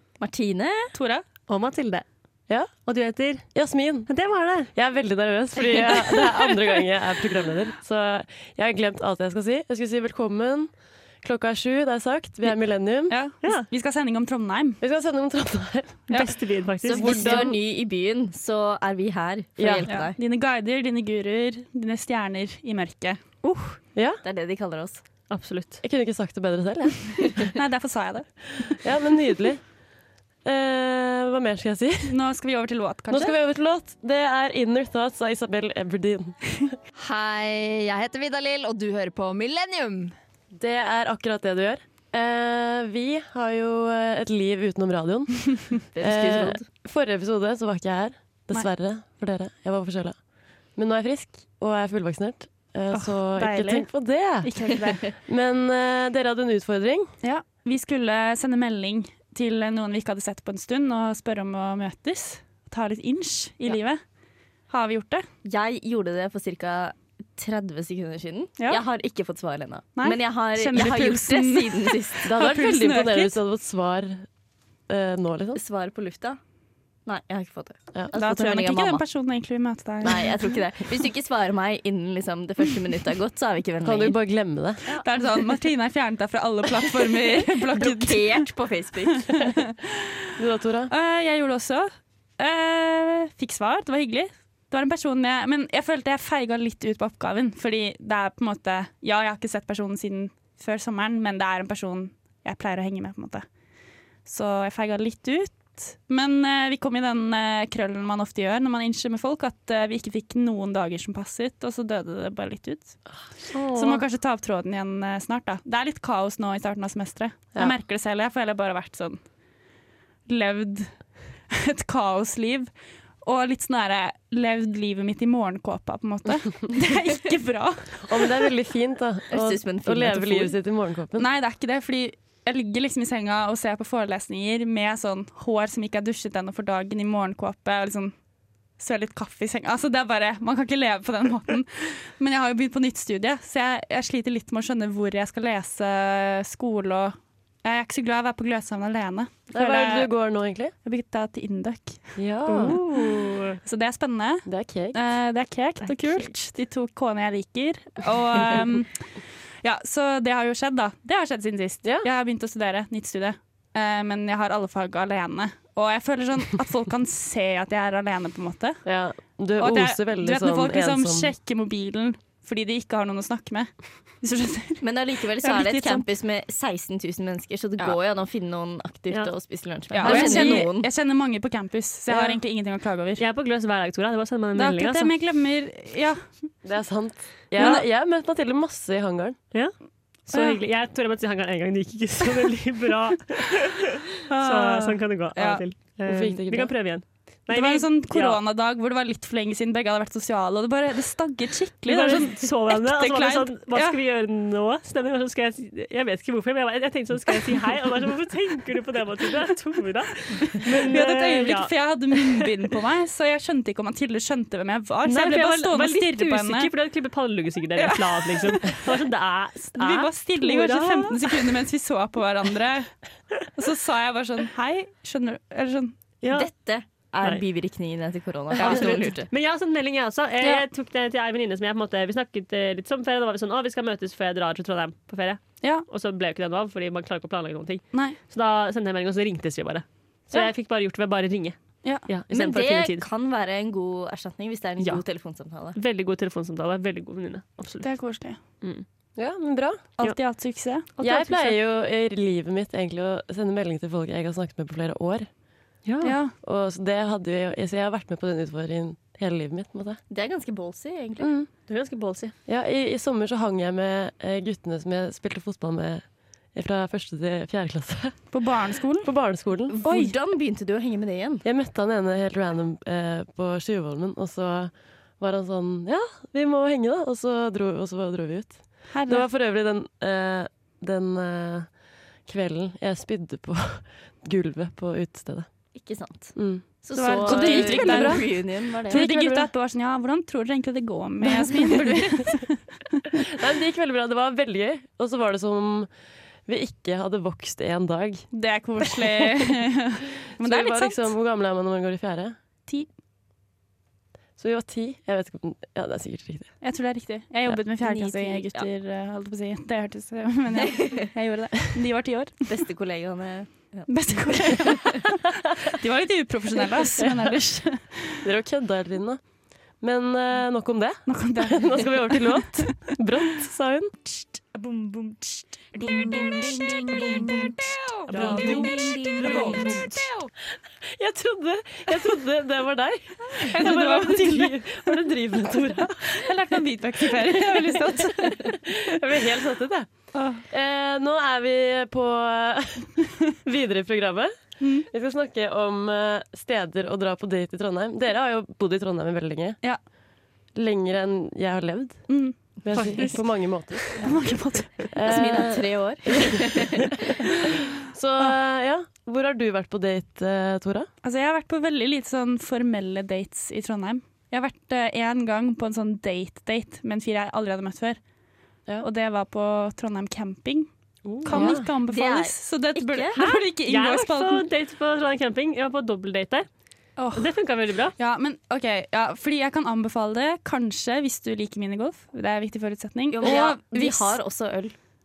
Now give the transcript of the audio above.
Martine. Tora. Og Mathilde. Ja, Og du heter? Jasmin. Det var det. Jeg er veldig nervøs, fordi jeg, det er andre gang jeg er programleder. Så jeg har glemt alt jeg skal si. Jeg skulle si velkommen. Klokka er sju, det er sagt. Vi er Millennium. Ja. Ja. Vi skal ha sending om Trondheim. Vi skal sende om Trondheim. Beste byen, Så faktisk. hvis du er ny i byen, så er vi her for Ja. å hjelpe deg. Dine guider, dine guruer, dine stjerner i mørket. Uh, Ja, Det er det de kaller oss. Absolutt. jeg kunne ikke sagt det bedre selv. Jeg. Nei, derfor sa jeg det. Ja, men nydelig. Eh, hva mer skal jeg si? Nå skal vi over til låt, Nå kanskje. skal vi over til låt. Det er 'Inner Thoughts' av Isabel Everdeen. Hei, jeg heter Vidalil, og du hører på Millennium. Det er akkurat det du gjør. Eh, vi har jo eh, et liv utenom radioen. Eh, forrige episode så var ikke jeg her, dessverre for dere. Jeg var forkjøla. Men nå er jeg frisk, og jeg er fullvaksinert, eh, Åh, så deilig. ikke tenk på det. Ikke helt det. Men eh, dere hadde en utfordring. Ja, vi skulle sende melding til noen vi ikke hadde sett på en stund, og spørre om å møtes. Ta litt inch i Ja. livet. Har vi gjort det? Jeg gjorde det for ca. 30 sekunder siden. Ja. Jeg har ikke fått svar ennå. Nei. Men jeg har, Kjenner jeg du har gjort det pulsen? siden sist. Det hadde Har vært veldig pulsen imponerende øket? hvis du hadde fått svar eh, nå, liksom. Svar på lufta? Nei, jeg har ikke fått det. Ja. har Da fått en tror jeg melding nok av ikke den mamma. personen egentlig vil møte deg. Nei, jeg tror ikke det. Hvis du ikke svarer meg innen liksom, det første minuttet er gått, så er vi ikke venner Kan du lenger. bare glemme det? Det er sånn, Martine er fjernet deg fra alle plattformer. Blokket. Blokkert på Facebook. Du da, Tora? Eh, jeg gjorde det også. Eh, fikk svar, det var hyggelig. Det var en person jeg, Men jeg følte jeg feiga litt ut på oppgaven. Fordi det er på en måte Ja, jeg har ikke sett personen siden før sommeren, men det er en person jeg pleier å henge med, på en måte. Så jeg feiga litt ut. Men eh, vi kom i den eh, krøllen man ofte gjør når man innser med folk, at eh, vi ikke fikk noen dager som passet, og så døde det bare litt ut. Så må kanskje ta opp tråden igjen eh, snart, da. Det er litt kaos nå i starten av semesteret. Ja. Jeg merker det selv. Jeg får heller bare vært sånn Levd et kaosliv. Og litt sånn derre levd livet mitt i morgenkåpa, på en måte. Det er ikke bra. Å, men det er veldig fint, da. Å, Høres ut som en å fin leve metafor. livet sitt i morgenkåpen. Nei, det er ikke det. Fordi jeg ligger liksom i senga og ser på forelesninger med sånn hår som ikke er dusjet ennå for dagen, i morgenkåpe. Og liksom søler litt kaffe i senga. Altså, det er bare Man kan ikke leve på den måten. Men jeg har jo begynt på nytt studie, så jeg, jeg sliter litt med å skjønne hvor jeg skal lese skole og Jeg er ikke så glad i å være på Gløshaugen alene. Nei, Hva er det du går nå, egentlig? Jeg bytta til Induc, Ja, Uh. så det er spennende. det er cake. Eh, det er kekt og kult. De to k-ene jeg liker. Og ehm, ja, så det har jo skjedd, da. Det har skjedd siden sist. Ja. Jeg har begynt å studere, nytt studie. Eh, men jeg har alle fag alene. Og jeg føler sånn at folk kan se at jeg er alene, på en måte. Ja, du Og at jeg- oser veldig du vet når sånn folk liksom ensom. sjekker mobilen fordi de ikke har noen å snakke med. Hvis du skjønner. Men allikevel Jeg så er er det litt et campus med 16 000 mennesker, så det Ja. går jo an å finne noen aktivt Ja. å spise lunsj med. Ja, og Her jeg kjenner jeg kjenner, noen. jeg kjenner mange på campus, så jeg har egentlig ingenting å klage over. Jeg er på gløs hver dag, Tora. Det er bare å sende meg en Det er melding. akkurat det, Altså. men jeg glemmer Ja. Det er sant. Jeg, jeg har møtt Mathilde masse i hangaren. Så hyggelig. Jeg tror jeg måtte si hangaren en gang, det gikk ikke så veldig bra. Så, sånn kan det gå av Ah. Ja. og til. Eh, Hvorfor gikk det ikke vi kan prøve igjen. Nei, Det var vi- en sånn ja. koronadag hvor det var litt for lenge siden begge hadde vært sosiale, og det bare det stagget Vi skikkelig. Det bare var sånn så hverandre, og så var det kleint. sånn Hva Ja. skal vi gjøre nå? Stemmer, og så skal jeg, si- jeg vet ikke hvorfor, men jeg, var- jeg tenkte sånn Skal jeg si hei? Og da er det sånn, Hvorfor tenker du på det, Mathilde? Tora? Men, Vi hadde et eh, øyeblikk, ja. for jeg hadde munnbind på meg, så jeg skjønte ikke om Mathilde skjønte hvem jeg var. Så Nei, jeg for ble jeg bare var- stående var og litt stirre på henne. usikker, for du hadde klippet panneluggen sikkert eller et eller annet, liksom. Det var sånn, det er, det Vi er var stille i Tora. kanskje 15 sekunder mens vi så på hverandre. Og så sa jeg bare sånn Hei, skjønner du Eller sånn ja. Dette er Nei. bivirkningene etter korona. Ja, hvis noen absolutt. lurte. Men jeg har sendt melding, jeg også. Jeg, Ja. jeg tok det til ei venninne som jeg på en måte, vi snakket eh, litt som ferie. Da var vi sånn å, vi skal møtes før jeg drar til Trondheim på ferie. Ja, Og så ble jo ikke det noe av, fordi man klarer ikke å planlegge noen ting. nei. Så da sendte jeg melding, og så ringtes vi bare. Så Ja. jeg fikk bare gjort det ved bare å ringe. Ja. Ja, i stedet Men for å finne det tid. kan være en god erstatning hvis det er en Ja. god telefonsamtale. Veldig god telefonsamtale. Veldig god venninne. Absolutt. Det er koselig. Ja, men bra. Alltid hatt suksess. Alt i Jeg alt, pleier jo i livet mitt egentlig å sende melding til folk jeg ikke har snakket med på flere år. Ja. Ja. Og så, det hadde jo, så jeg har vært med på den utfordringen hele livet mitt. på en Måte. Det er ganske ballsy, egentlig. Du er ganske ballsy. Ja, i, I sommer så hang jeg med eh, guttene som jeg spilte fotball med fra første til fjerde klasse På barneskolen. på barneskolen. Oi. Hvordan begynte du å henge med det igjen? Jeg møtte han ene helt random eh, på Tjuvholmen, og så var han sånn Ja, vi må henge, da. Og så dro, og så dro vi ut. Det Herre. var for øvrig den, eh, den eh, kvelden jeg spydde på gulvet på utestedet. Ikke sant. Mm. Så Det så, var- Og det gikk uttrykt veldig der bra. reunion var det. Tror du de gutta etterpå var sånn Ja, hvordan tror dere egentlig det går med Jasmin? Burde vi- Nei, men det gikk veldig bra. Det var veldig gøy. Og så var det som vi ikke hadde vokst én dag. Det er koselig. Men så vi var det er litt sånn- liksom, sant. Hvor gammel er man når man går i fjerde? Ti. Så vi var ti. Jeg vet ikke om Ja, det er sikkert riktig. Jeg tror det er riktig. Jeg jobbet med fjerdeklassegutter, eh, holdt på å si. Det hørtes eh, Men jeg, jeg gjorde det. De var ti år. Beste kollegaene. Beste kollega. De var litt uprofesjonelle, ass, men ellers Dere var kødda hele tiden, da. Men eh, nok om det. Nå kom det. Nå skal vi over til låt. Brått, sa hun. Boom, boom, tss. Jeg trodde, jeg trodde det var deg. Jeg trodde det var hva du driver- Hva er det du driver med, Tora? Jeg lærte meg beatbox i ferie. Jeg er Eh, veldig stolt. Jeg ble helt satt ut, jeg. Åh. Eh, nå er vi på eh, videre i programmet. Mm. Vi skal snakke om eh, steder å dra på date i Trondheim. Dere har jo bodd i Trondheim veldig lenge. Ja. Lenger enn jeg har levd. Mm. vil jeg si. Faktisk. På mange måter. På mange måter. Jasmin er Eh, tre år. så eh, ja, hvor har du vært på date, eh, Tora? Altså, jeg har vært på veldig lite sånn formelle dates i Trondheim. Jeg har vært én gang på en sånn date-date med en fyr jeg aldri hadde møtt før. Ja. Og det var på Trondheim camping. Kan Ja. ikke anbefales. så det ikke- burde, det burde ikke Jeg inngå har i vært på spalten. date på Trondheim camping. Jeg var på dobbeltdate der. Åh. Og det funka veldig bra. Ja, men ok, ja, fordi jeg kan anbefale det kanskje hvis du liker minigolf. Det er en viktig forutsetning. Jo, Og men ja, vi hvis- har også øl.